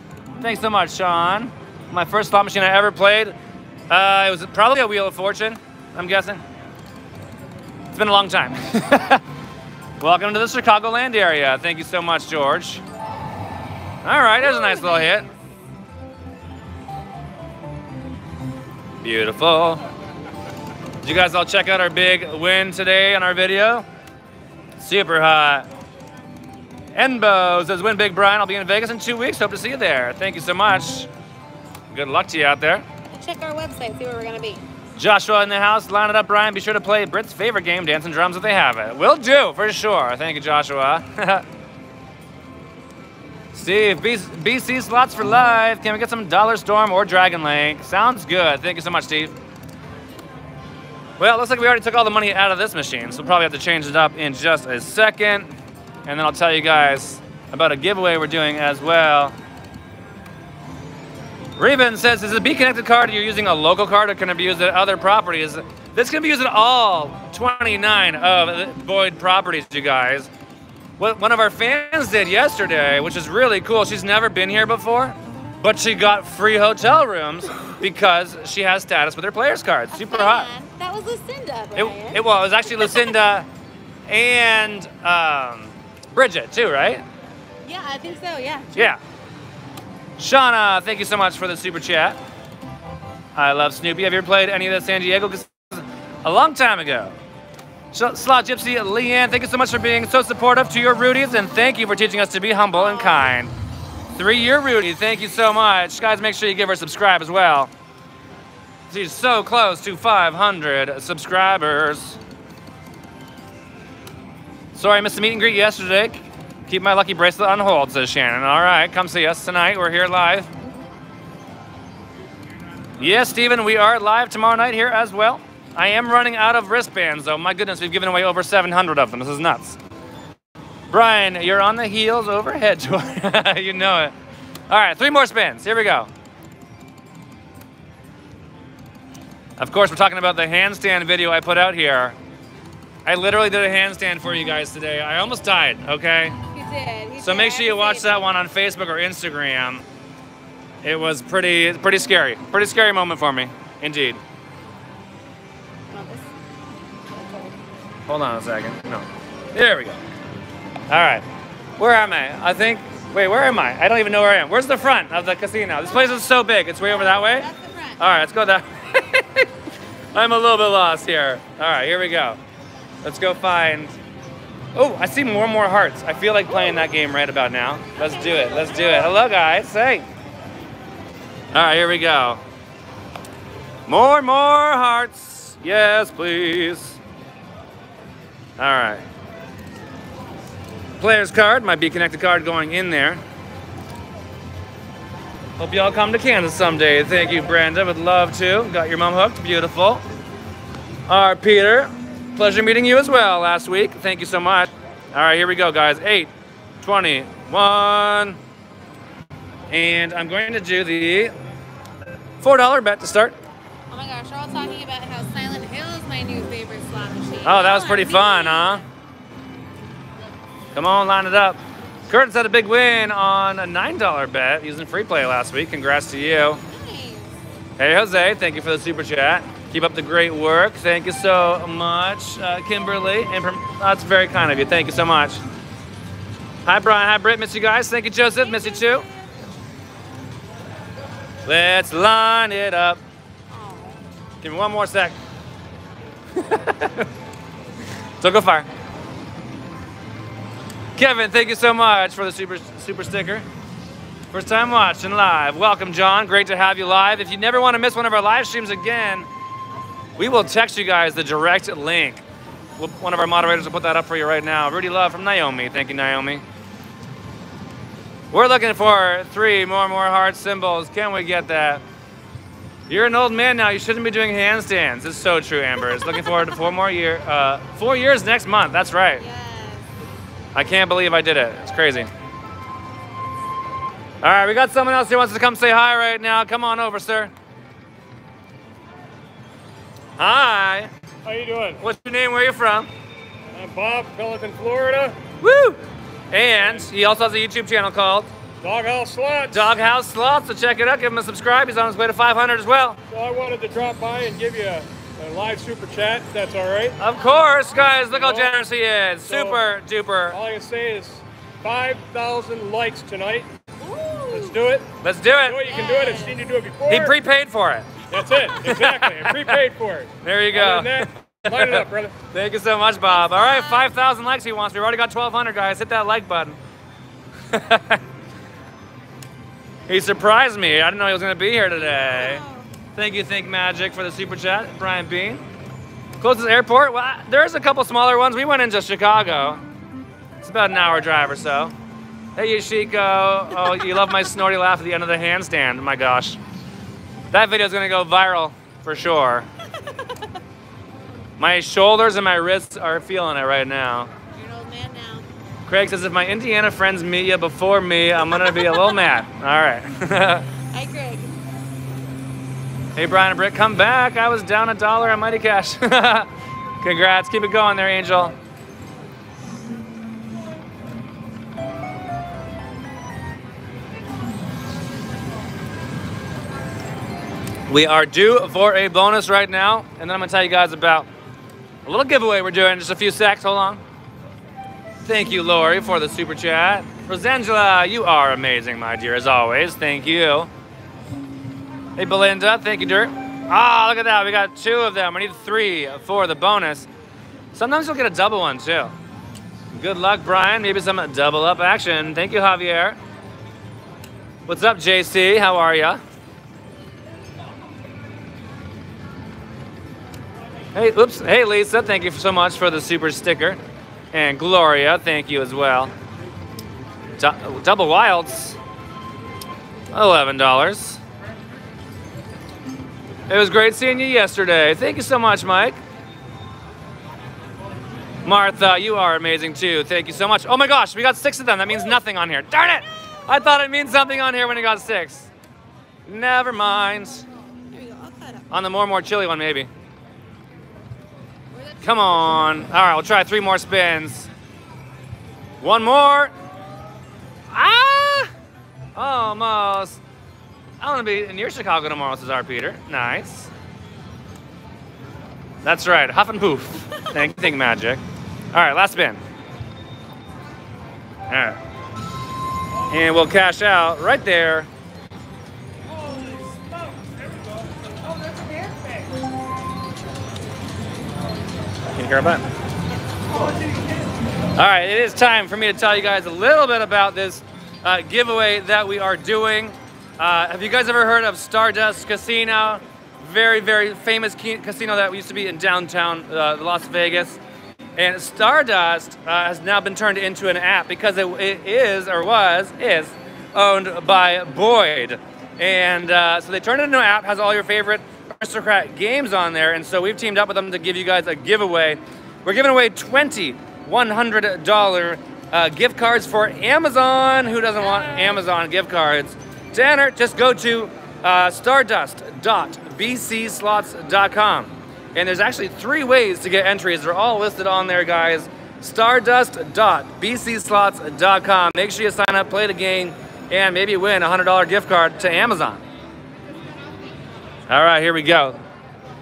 Thanks so much, Sean. My first slot machine I ever played. Uh, it was probably a Wheel of Fortune, I'm guessing. It's been a long time. Welcome to the Chicagoland area. Thank you so much, George. All right, there's a nice little hit. Beautiful. Did you guys all check out our big win today on our video? Super hot. Enbo says, win big, Brian. I'll be in Vegas in two weeks. Hope to see you there. Thank you so much. Good luck to you out there. Check our website, see where we're gonna be. Joshua in the house, line it up, Brian. Be sure to play Brit's favorite game, Dancing Drums, if they have it. Will do, for sure. Thank you, Joshua. Steve, BC slots for live. Can we get some Dollar Storm or Dragon Link? Sounds good. Thank you so much, Steve. Well, it looks like we already took all the money out of this machine, so we'll probably have to change it up in just a second. And then I'll tell you guys about a giveaway we're doing as well. Reuben says, is a B connected card you're using a local card or can it be used at other properties? This can be used at all 29 of Boyd properties, you guys. What one of our fans did yesterday, which is really cool. She's never been here before, but she got free hotel rooms because she has status with her players card. Super hot. That was Lucinda, It, Brian. it, well, it was actually Lucinda and um, Bridget too, right? Yeah, I think so. Yeah. Yeah. Shauna, thank you so much for the super chat. I love Snoopy. Have you ever played any of the San Diego? A long time ago. Slot Gypsy, Leanne, thank you so much for being so supportive to your Rudies, and thank you for teaching us to be humble and kind. Three year Rudy, thank you so much. Guys, make sure you give her a subscribe as well. She's so close to 500 subscribers. Sorry, I missed the meet and greet yesterday. Keep my lucky bracelet on hold, says Shannon. All right, come see us tonight. We're here live. Yes, Stephen, we are live tomorrow night here as well. I am running out of wristbands, though. My goodness, we've given away over 700 of them. This is nuts. Brian, you're on the heels overhead, you know it. All right, three more spins. Here we go. Of course, we're talking about the handstand video I put out here. I literally did a handstand for you guys today. I almost died, okay? He did. He So did. make sure you watch that one on Facebook or Instagram. It was pretty pretty scary. Pretty scary moment for me, indeed. Hold on a second. No. There we go. All right. Where am I? I think. Wait, where am I? I don't even know where I am. Where's the front of the casino? This place is so big. It's way over that way. That's the front. All right, let's go that. I'm a little bit lost here. All right, here we go. Let's go find. Oh, I see more and more hearts. I feel like playing that game right about now. Let's do it. Let's do it. Hello, guys. Hey. All right, here we go. More, more hearts. Yes, please. All right. Player's card, might be connected card going in there. Hope y'all come to Kansas someday. Thank you, Brenda. Would love to. Got your mom hooked. Beautiful. All right, Peter. Pleasure meeting you as well last week. Thank you so much. All right, here we go, guys. 8, 21. And I'm going to do the $4 bet to start. Oh my gosh, we're all talking about how Silent Hill is my new favorite slot machine. Oh, that was pretty fun, huh? Come on, line it up. Curtis had a big win on a $9 bet using free play last week. Congrats to you. Nice. Hey, Jose, thank you for the super chat. Keep up the great work. Thank you so much, uh, Kimberly. And prom- that's very kind of you. Thank you so much. Hi, Brian. Hi, Britt. Miss you guys. Thank you, Joseph. Miss you too. Let's line it up. Oh. Give me one more sec. so go far. Kevin, thank you so much for the super super sticker. First time watching live. Welcome, John. Great to have you live. If you never want to miss one of our live streams again, we will text you guys the direct link. One of our moderators will put that up for you right now. Rudy Love from Naomi. Thank you, Naomi. We're looking for three more and more heart symbols. Can we get that? You're an old man now. You shouldn't be doing handstands. It's so true, Amber. It's looking forward to four more year, uh, four years next month. That's right. Yes. I can't believe I did it. It's crazy. All right, we got someone else who wants to come say hi right now. Come on over, sir. Hi. How you doing? What's your name? Where you from? I'm Bob, Pelican, Florida. Woo! And he also has a YouTube channel called Doghouse Slots. Doghouse Sloth. So check it out. Give him a subscribe. He's on his way to 500 as well. So I wanted to drop by and give you a, a live super chat. If that's all right. Of course, guys. Look how generous he is. so- Super duper. All I can say is 5,000 likes tonight. Ooh. Let's do it. Let's do I know it. you can do it. I've seen you do it before. He prepaid for it. That's it. Exactly. I prepaid for it. There you Other go. than that, light it up, brother. Thank you so much, Bob. All right, 5,000 likes he wants. We've already got 1,200, guys. Hit that like button. he surprised me. I didn't know he was going to be here today. Oh. Thank you, Think Magic, for the super chat. Brian Bean. Closest airport? Well, I- there's a couple smaller ones. We went into Chicago. It's about an hour drive or so. Hey, Yoshiko. Oh, you love my snorty laugh at the end of the handstand. My gosh. That video's going to go viral for sure. My shoulders and my wrists are feeling it right now. You're an old man now. Craig says, if my Indiana friends meet you before me, I'm gonna be a little mad. All right. Hi, Greg. Hey, Brian and Britt, come back. I was down a dollar on Mighty Cash. Congrats. Keep it going there, Angel. We are due for a bonus right now, and then I'm gonna tell you guys about a little giveaway we're doing in just a few secs. Hold on. Thank you, Lori, for the super chat. Rosangela, you are amazing, my dear, as always. Thank you. Hey, Belinda, thank you, Dirt. Ah, look at that. We got two of them. We need three for the bonus. Sometimes you'll get a double one, too. Good luck, Brian. Maybe some double up action. Thank you, Javier. What's up, JC? How are ya? Hey, oops. Hey, Lisa. Thank you so much for the super sticker. And Gloria, thank you as well. Du- double wilds. $11. It was great seeing you yesterday. Thank you so much, Mike. Martha, you are amazing too. Thank you so much. Oh my gosh, we got six of them. That means nothing on here. Darn it! I thought it means something on here when it got six. Never mind. On the more more chilly one, maybe. Come on. All right, we'll try three more spins. One more. Ah! Almost. I want to be in near Chicago tomorrow, says our Peter. Nice. That's right. Huff and poof. Thank, thank Magic. All right, last spin. All right. And we'll cash out right there. Can you hear a button? All right, it is time for me to tell you guys a little bit about this uh, giveaway that we are doing. Uh, have you guys ever heard of Stardust Casino? Very, very famous casino that used to be in downtown uh, Las Vegas. And Stardust uh, has now been turned into an app because it, it is, or was, is owned by Boyd. And uh, so they turned it into an app, has all your favorite aristocrat games on there. And so we've teamed up with them to give you guys a giveaway. We're giving away 20 $100 uh, gift cards for Amazon. Who doesn't want Amazon gift cards? To enter, just go to uh, stardust.bcslots.com. And there's actually three ways to get entries. They're all listed on there, guys. Stardust.bcslots.com. Make sure you sign up, play the game, and maybe win a $100 gift card to Amazon. All right, here we go.